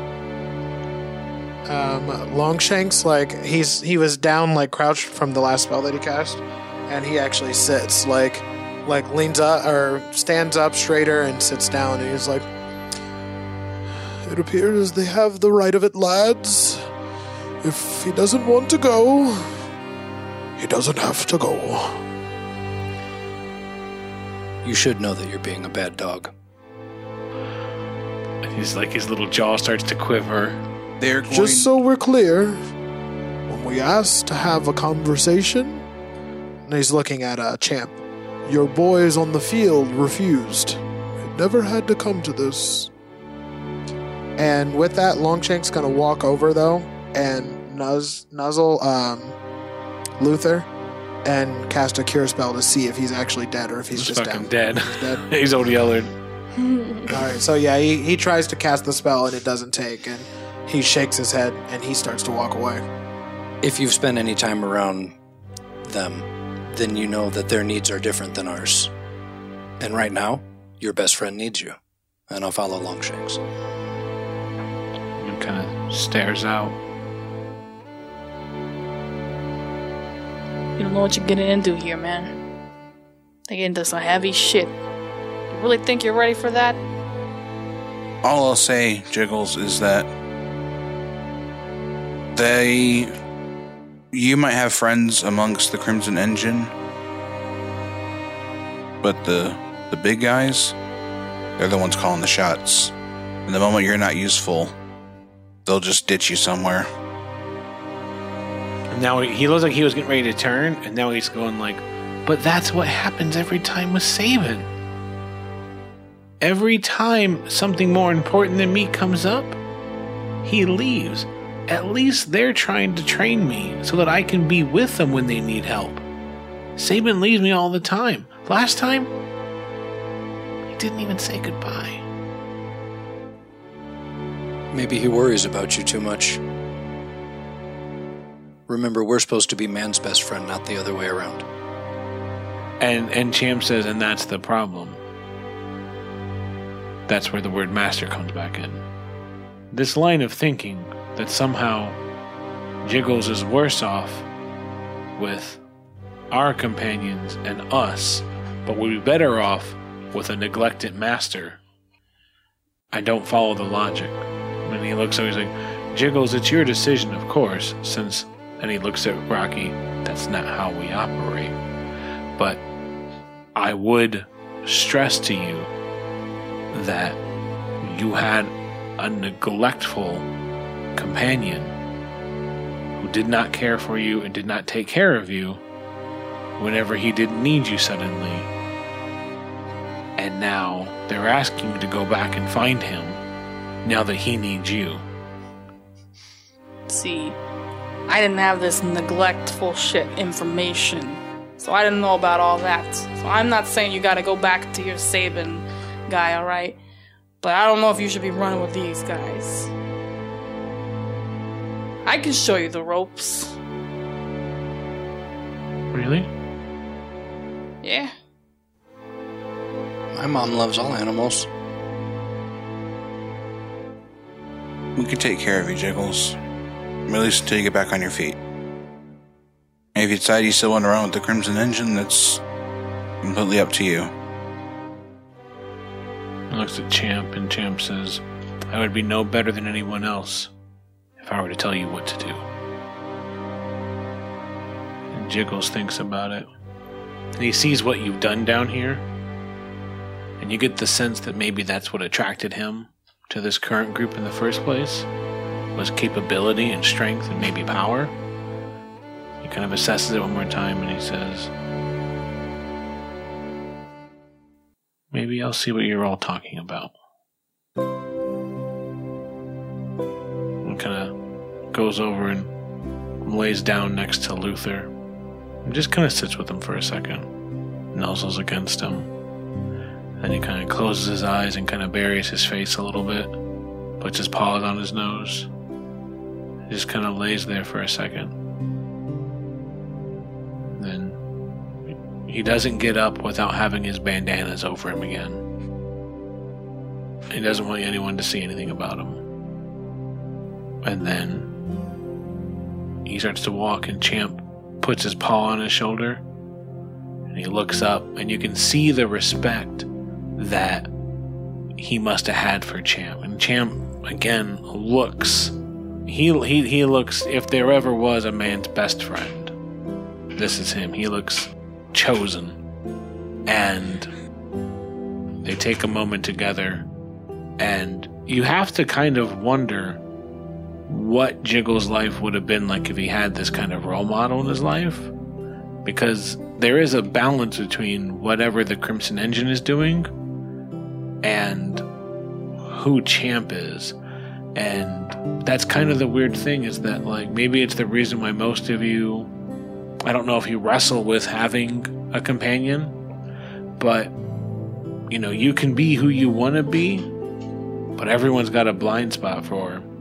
um, Longshanks, like he's he was down, like crouched from the last spell that he cast, and he actually sits, like, like leans up or stands up straighter and sits down, and he's like, "It appears they have the right of it, lads. If he doesn't want to go, he doesn't have to go." You should know that you're being a bad dog. And he's like, his little jaw starts to quiver. They're going. Just so we're clear, when we ask to have a conversation, and he's looking at uh, Champ, your boys on the field refused. It never had to come to this. And with that, Longshank's gonna walk over though and nuz- nuzzle um, Luther and cast a cure spell to see if he's actually dead or if he's He's just fucking down. dead. Dead. he's old yellered. All right, so yeah, he, he tries to cast the spell and it doesn't take, and he shakes his head and he starts to walk away. If you've spent any time around them, then you know that their needs are different than ours. And right now, your best friend needs you. And I'll follow Longshanks. And kind of stares out. You don't know what you're getting into here, man. They get into some heavy shit. You really think you're ready for that? all I'll say, Jiggles, is that they. You might have friends amongst the Crimson Engine, but the the big guys, they're the ones calling the shots. And the moment you're not useful, they'll just ditch you somewhere. And now he- he looks like he was getting ready to turn, and now he's going like, but that's what happens every time with Saban. Every time something more important than me comes up, he leaves. At least they're trying to train me so that I can be with them when they need help. Saban leaves me all the time. Last time, he didn't even say goodbye. Maybe he worries about you too much. Remember, we're supposed to be man's best friend, not the other way around. And and Champ says, and that's the problem. That's where the word master comes back in. This line of thinking that somehow Jiggles is worse off with our companions and us, but would be better off with a neglected master. I don't follow the logic. And he looks over, he's like, Jiggles, it's your decision, of course, since. And he looks at Rocky, that's not how we operate but I would stress to you that you had a neglectful companion who did not care for you and did not take care of you whenever he didn't need you suddenly. And now they're asking you to go back and find him now that he needs you. See, I didn't have this neglectful shit information, so I didn't know about all that. So I'm not saying you gotta go back to your Saban guy, alright? But I don't know if you should be running with these guys. I can show you the ropes. Really? Yeah. My mom loves all animals. We could take care of you, Jiggles. At least until you get back on your feet. And if you decide you still want to run with the Crimson Engine, that's completely up to you. He looks at Champ, and Champ says, I would be no better than anyone else if I were to tell you what to do. And Jiggles thinks about it. And he sees what you've done down here. And you get the sense that maybe that's what attracted him to this current group in the first place was capability and strength and maybe power. He kind of assesses it one more time and he says, Maybe I'll see what you're all talking about. And kind of goes over and lays down next to Luther. And just kind of sits with him for a second. Nuzzles against him. Then he kind of closes his eyes and kind of buries his face a little bit. Puts his paws on his nose. Just kind of lays there for a second. Then he doesn't get up without having his bandanas over him again. He doesn't want anyone to see anything about him. And then he starts to walk, and Champ puts his paw on his shoulder and he looks up, and you can see the respect that he must have had for Champ. And Champ, again, looks. He, he, he looks, if there ever was a man's best friend, this is him. He looks chosen. And they take a moment together, and you have to kind of wonder what Jiggle's life would have been like if he had this kind of role model in his life. Because there is a balance between whatever the Crimson Engine is doing and who Champ is. And that's kind of the weird thing is that, like, maybe it's the reason why most of you I don't know if you wrestle with having a companion, but you know, you can be who you want to be, but everyone's got a blind spot for